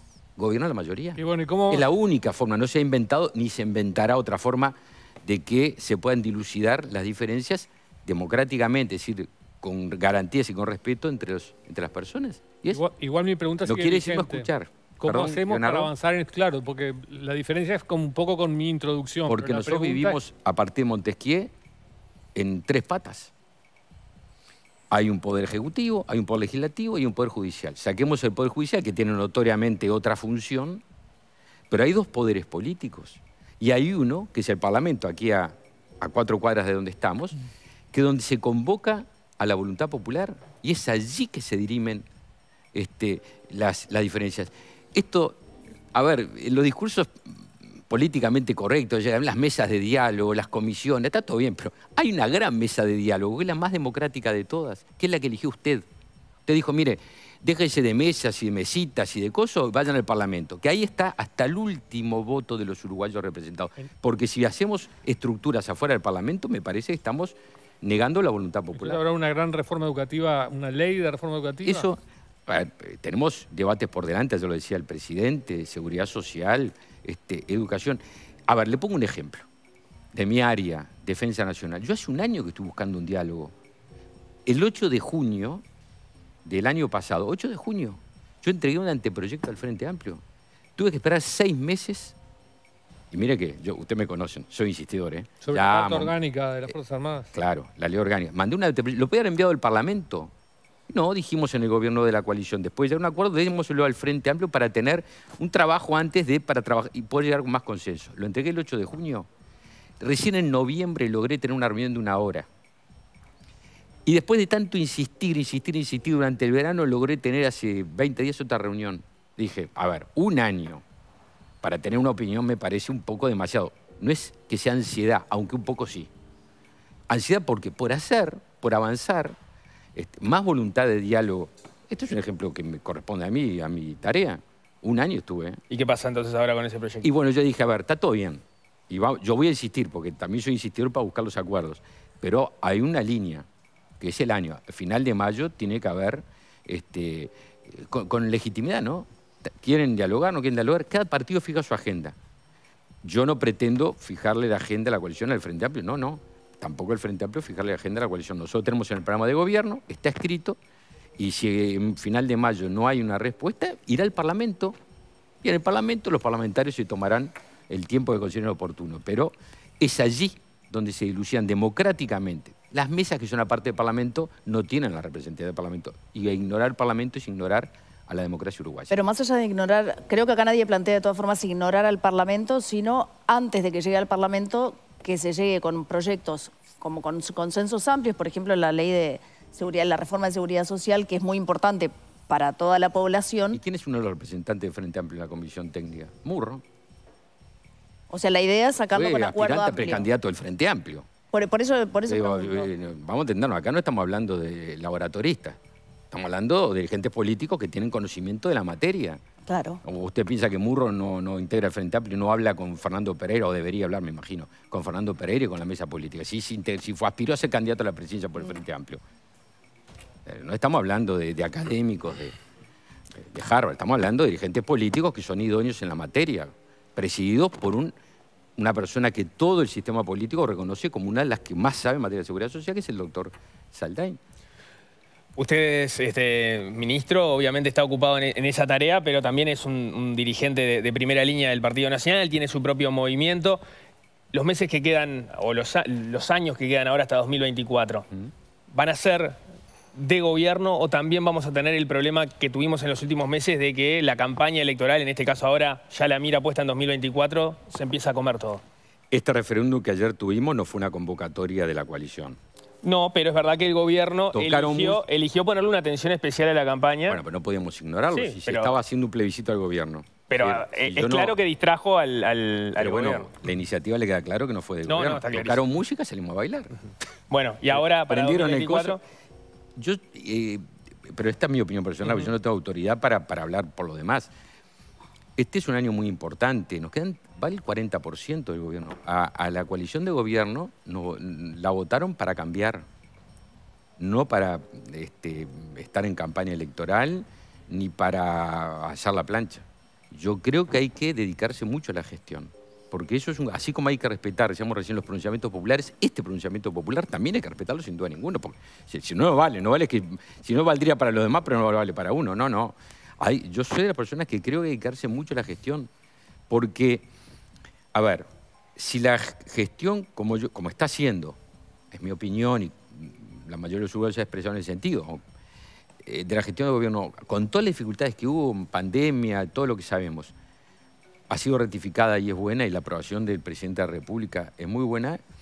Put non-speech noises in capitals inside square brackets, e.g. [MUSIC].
gobierna la mayoría. Y bueno, ¿y cómo? Es la única forma, no se ha inventado ni se inventará otra forma de que se puedan dilucidar las diferencias democráticamente, es decir, con garantías y con respeto entre, los, entre las personas. Y es, Igual, igual mi pregunta lo sigue quiere decir no escuchar. ¿Cómo Perdón, hacemos Leonardo, para avanzar en Claro, porque la diferencia es como un poco con mi introducción. Porque nosotros vivimos, a partir de Montesquieu, en tres patas. Hay un poder ejecutivo, hay un poder legislativo y un poder judicial. Saquemos el poder judicial, que tiene notoriamente otra función, Pero hay dos poderes políticos. Y hay uno, que es el Parlamento, aquí a, a cuatro cuadras de donde estamos, que donde se convoca a la voluntad popular y es allí que se dirimen este, las, las diferencias. Esto, a ver, los discursos políticamente correctos, llegan las mesas de diálogo, las comisiones, está todo bien, pero hay una gran mesa de diálogo, que es la más democrática de todas, que es la que eligió usted. Usted dijo, mire, déjense de mesas y de mesitas y de cosas, vayan al Parlamento, que ahí está hasta el último voto de los uruguayos representados. Porque si hacemos estructuras afuera del Parlamento, me parece que estamos negando la voluntad popular. ¿Habrá una gran reforma educativa, una ley de reforma educativa? Eso, tenemos debates por delante, ya lo decía el presidente, seguridad social, este, educación. A ver, le pongo un ejemplo de mi área, Defensa Nacional. Yo hace un año que estoy buscando un diálogo. El 8 de junio del año pasado, 8 de junio, yo entregué un anteproyecto al Frente Amplio. Tuve que esperar seis meses. Y mire que yo, usted me conocen, soy insistidor, ¿eh? Sobre la Carta Orgánica de las Fuerzas Armadas. Claro, la ley orgánica. Mandé un anteproyecto, lo podía haber enviado al Parlamento. No, dijimos en el gobierno de la coalición. Después de un acuerdo, démoslo al Frente Amplio para tener un trabajo antes de para y poder llegar con más consenso. Lo entregué el 8 de junio. Recién en noviembre logré tener una reunión de una hora. Y después de tanto insistir, insistir, insistir durante el verano, logré tener hace 20 días otra reunión. Dije, a ver, un año para tener una opinión me parece un poco demasiado. No es que sea ansiedad, aunque un poco sí. Ansiedad porque por hacer, por avanzar, este, más voluntad de diálogo. Esto es un ejemplo que me corresponde a mí, a mi tarea. Un año estuve. ¿eh? ¿Y qué pasa entonces ahora con ese proyecto? Y bueno, yo dije, a ver, está todo bien. Y yo voy a insistir, porque también soy insistidor para buscar los acuerdos. Pero hay una línea, que es el año. Al final de mayo tiene que haber, este, con, legitimidad, ¿no? ¿Quieren dialogar? ¿No quieren dialogar? Cada partido fija su agenda. Yo no pretendo fijarle la agenda a la coalición al Frente Amplio, no, no tampoco el Frente Amplio fijarle la agenda a la coalición. Nosotros tenemos en el programa de gobierno, está escrito, y si en final de mayo no hay una respuesta, irá al Parlamento, y en el Parlamento los parlamentarios se tomarán el tiempo que consideren oportuno. Pero es allí donde se dilucidan democráticamente. Las mesas que son aparte del Parlamento no tienen la representación del Parlamento. Y ignorar el Parlamento es ignorar a la democracia uruguaya. Pero más allá de ignorar, creo que acá nadie plantea de todas formas ignorar al Parlamento, sino antes de que llegue al Parlamento que se llegue con proyectos como con consensos amplios, por ejemplo, la ley de seguridad, la reforma de seguridad social, que es muy importante para toda la población. ¿Y quién es uno de los representantes de Frente Amplio en la Comisión Técnica? Murro. O sea, la idea es sacarlo con acuerdo amplio. precandidato del Frente Amplio. Por, eso, por eso eh, vamos a entendernos, acá no estamos hablando de laboratoristas, estamos hablando de dirigentes políticos que tienen conocimiento de la materia. Claro. usted piensa que Murro no, integra el Frente Amplio, no habla con Fernando Pereira, o debería hablar, me imagino, con Fernando Pereira y con la mesa política. Si, si, fue, aspiró a ser candidato a la presidencia por el Frente Amplio. Eh, no estamos hablando de, académicos de, Harvard, estamos hablando de dirigentes políticos que son idóneos en la materia, presididos por una persona que todo el sistema político reconoce como una de las que más sabe en materia de seguridad social, que es el doctor Saldain. Usted es este, ministro, obviamente está ocupado en, esa tarea, pero también es un, dirigente de, primera línea del Partido Nacional, tiene su propio movimiento. Los meses que quedan, o los, años que quedan ahora hasta 2024, ¿van a ser de gobierno o también vamos a tener el problema que tuvimos en los últimos meses de que la campaña electoral, en este caso ahora ya la mira puesta en 2024, se empieza a comer todo? Este referéndum que ayer tuvimos no fue una convocatoria de la coalición. No, pero es verdad que el gobierno eligió, ponerle una atención especial a la campaña. Bueno, pero no podíamos ignorarlo, si se estaba haciendo un plebiscito al gobierno. Pero eh, es claro que distrajo al, al, pero bueno, la iniciativa le queda claro que no fue del no, gobierno. No, Tocaron música, salimos a bailar. [LAUGHS] Bueno, y ahora para Prendieron el coso. Yo, eh, pero esta es mi opinión personal, yo no tengo autoridad para, para hablar por lo demás. Este es un año muy importante, nos quedan, vale el 40% del gobierno. A, la coalición de gobierno no, la votaron para cambiar, no para este, estar en campaña electoral ni para hacer la plancha. Yo creo que hay que dedicarse mucho a la gestión, porque eso es un, así como hay que respetar, decíamos recién, los pronunciamientos populares, este pronunciamiento popular también hay que respetarlo sin duda ninguna, porque si, no vale, no vale que, si no valdría para los demás, pero no vale para uno, no, no yo soy de las personas que creo que dedicarse mucho a la gestión, porque, a ver, si la gestión, como, yo, como está haciendo, es mi opinión y la mayoría de los ha expresado en el sentido, eh, de la gestión del gobierno, con todas las dificultades que hubo, pandemia, todo lo que sabemos, ha sido ratificada y es buena, y la aprobación del presidente de la República es muy buena.